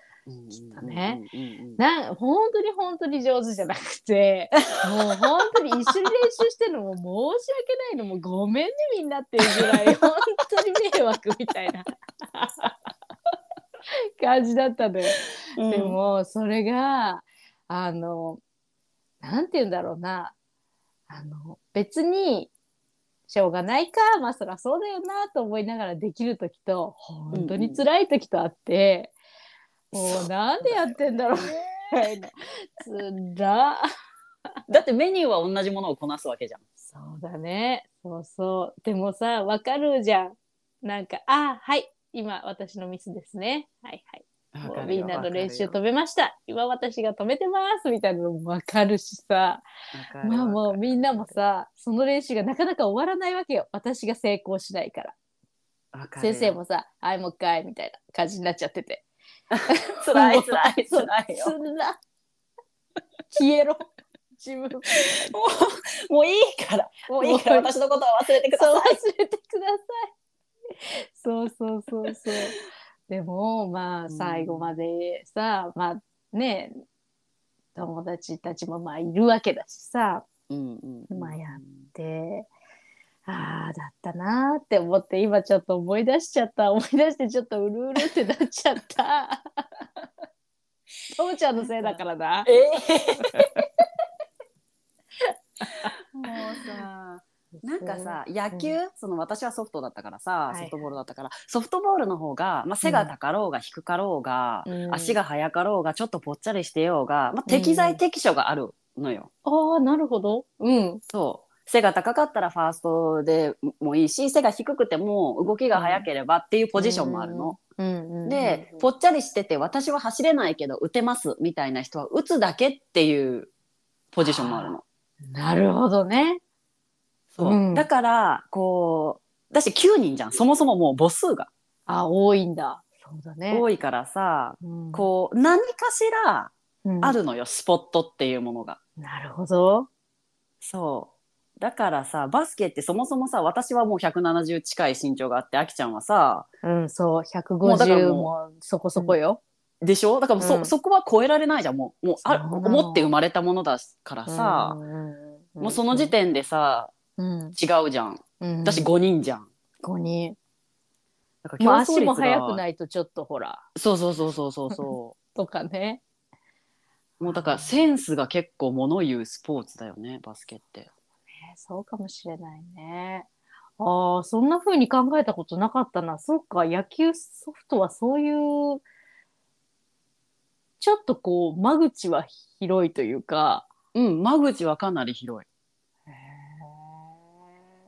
きっとね。うんうんなん本当に本当に上手じゃなく て、もう本当に一緒に練習してるのも申し訳ないのもごめんねみんなっていうぐら い、本当に迷惑みたいな 感じだったのよ。うんで、もそれがあのなんて言うんだろうなあの別にしょうがないかまあそりゃそうだよなと思いながらできる時と本当に辛い時とあって、もうなんでやってんだろうみたいなつらだってメニューは同じものをこなすわけじゃん。そうだね。そうそう。でもさ、わかるじゃん。なんか、あはい。今、私のミスですね。はいはい。もうみんなの練習止めました。今、私が止めてます。みたいなのもわかるしさ。まあもうみんなもさ、その練習がなかなか終わらないわけよ。私が成功しないから。先生もさ、はい、もう一回、みたいな感じになっちゃってて。辛い辛いそう辛いつよ。ら。消えろ。自分。もうもういいからもういいからもう私のことは忘れてくだそうさい。忘れてください。そうそうそうそう。でもまうあん最後までさ、まあね友達たちもまあいるわけだしさうんうんうんまあやでああだったなーって思って今ちょっと思い出しちゃった思い出してちょっとうるうるってなっちゃった ともちゃんのせいだからなえもうさなんかさ野球、その私はソフトだったからさはいソフトボールだったから、ソフトボールの方が、まあ、背が高ろうが低かろうが、うん足が速かろうがちょっとぽっちゃりしてようが、まあ、適材適所があるのよ。ああなるほどうんそう背が高かったらファーストでもいいし背が低くても動きが速ければっていうポジションもあるの。うんでぽっちゃりしてて私は走れないけど打てますみたいな人は打つだけっていうポジションもあるの。なるほどねそううんだからこう私9人じゃんそもそももう母数があ多いんだそうだね多いからさ、うんこう何かしらうんあるのよ、スポットっていうものが。なるほどそうだからさバスケってそもそもさ私はもう170近い身長があってあきちゃんはさうんそううだから150もうもそこそこよ、でしょだからもうそ,、うんそこは超えられないじゃんもうもうあそうなの持って生まれたものだからさ、もうその時点、点でさうん違うじゃんうん、私5人じゃん。 5人だからまあ競争足率がも速くないとちょっとほらそうそうそうそうそうそう。 とかね もうだからセンスが結構物言うスポーツだよねバスケって。ねそうかもしれないねああそんな風に考えたことなかったなそっか野球ソフトはそういうちょっとこう間口は広いというかうん間口はかなり広い。へ